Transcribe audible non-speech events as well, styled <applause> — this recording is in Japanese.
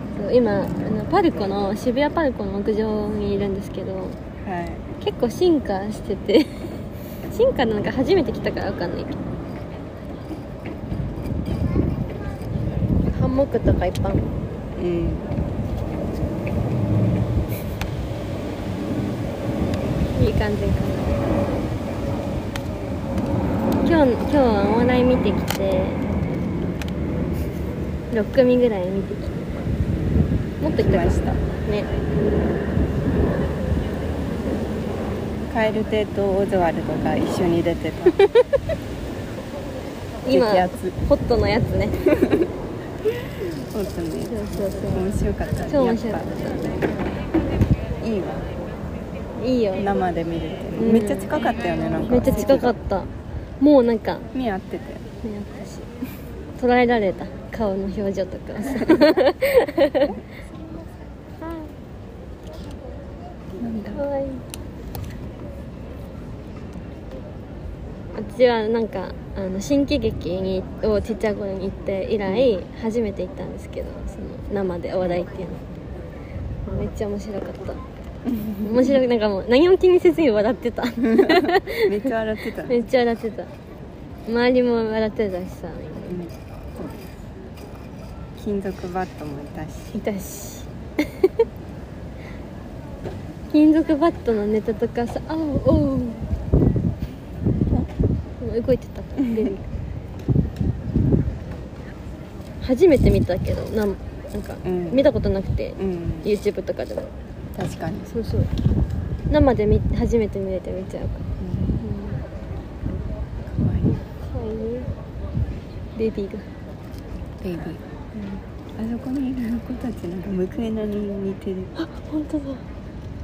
そう今あのパルコの渋谷パルコの屋上にいるんですけどはい結構進化してて <laughs> 進化なんか初めて来たからわかんないけどハンモックとかいっぱいうんいい感じかな今日今日はお笑い見てきて6組ぐらい見てきてもっと来来たまかしたね蛙亭とオズワルドが一緒に出てた今激アツホットのやつ <laughs> ねそう本当にそうそう面白かった超面白かったいいわたいいよ生で見れて、うんめっちゃ近かったよねなんかめっちゃ近かったもうなんか目合っててね私捉えられた顔の表情とかをさなんだかわいい私はなんかあの新喜劇にをちっちゃい頃に行って以来初めて行ったんですけどその生でお笑いっていうのめっちゃ面白かった面白くなんかもう何も気にせずに笑ってためっちゃ笑ってた <laughs> ねめっちゃ笑ってた周りも笑ってたしさうん金属バットもいたしいたし <laughs> 金属バットのネタとかさ「あおおう」動いてたからベビー初めて見たけどなんなんか、うん見たことなくて、うん、 YouTube とかでも確かに、そうそう生で見初めて見れて見ちゃうかうん、かわいら、いうん、かわいいベビーがベイビー、あそこにいる子たちなんかムクエナに似てるねあ本当だ